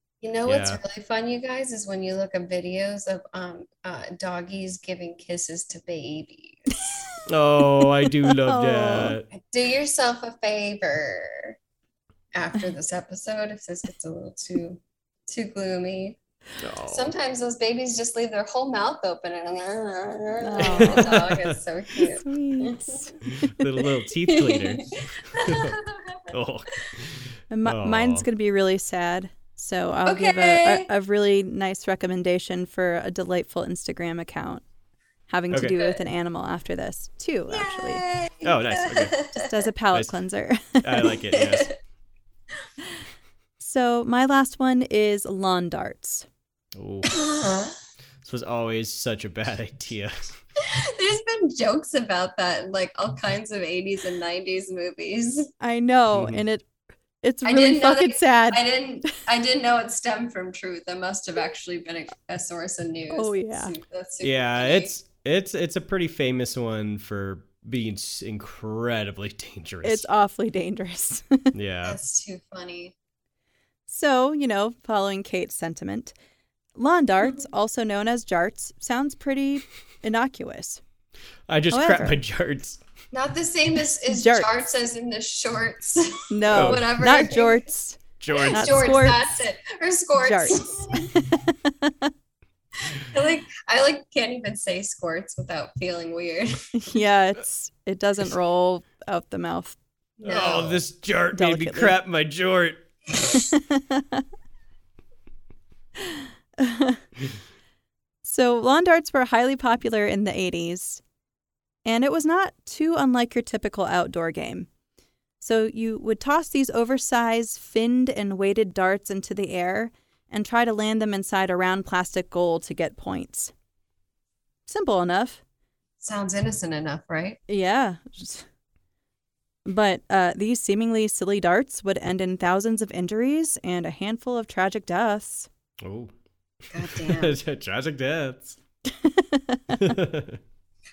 you know what's Yeah. really fun, you guys, is when you look at videos of um uh, doggies giving kisses to babies. Oh, I do love Oh. that. Do yourself a favor after this episode if this gets a little too too gloomy. Oh. Sometimes those babies just leave their whole mouth open and Oh. the dog is so cute. Sweet. little little teeth cleaner. Oh, And mi- Mine's Aw. going to be really sad. So I'll give a, Okay. a, a really nice recommendation for a delightful Instagram account having Okay. to do with an animal after this, too, actually. Yay. Oh, nice. Okay. Just as a palate Nice. cleanser. I like it. Yes. so my last one is lawn darts. Oh, Uh-huh. this was always such a bad idea. There's been jokes about that in like all kinds of 80s and 90s movies. I know, Mhm. and it it's I really didn't know that fucking you- sad. I didn't I didn't know it stemmed from truth. That must have actually been a, a source of news. Oh, yeah. That's su- that's super yeah, funny. it's it's it's a pretty famous one for being s- incredibly dangerous. It's awfully dangerous. yeah. that's too funny. so, you know, following Kate's sentiment, lawn darts, also known as jarts, sounds pretty innocuous. I just crap However- my jarts. Not the same as, as Jarts. charts as in the shorts. No, Whatever. not jorts, Jorts. Not Shorts, squirts. that's it. Or squirts. jarts. I like I like can't even say squirts without feeling weird. yeah, it's it doesn't roll out the mouth No. Oh, this jart made me Delicately. crap my jort. so lawn darts were highly popular in the 80s, and it was not too unlike your typical outdoor game. So you would toss these oversized, finned, and weighted darts into the air and try to land them inside a round plastic goal to get points. Simple enough. Sounds innocent enough, right? Yeah. But uh, these seemingly silly darts would end in thousands of injuries and a handful of tragic deaths. Oh, God damn. tragic deaths.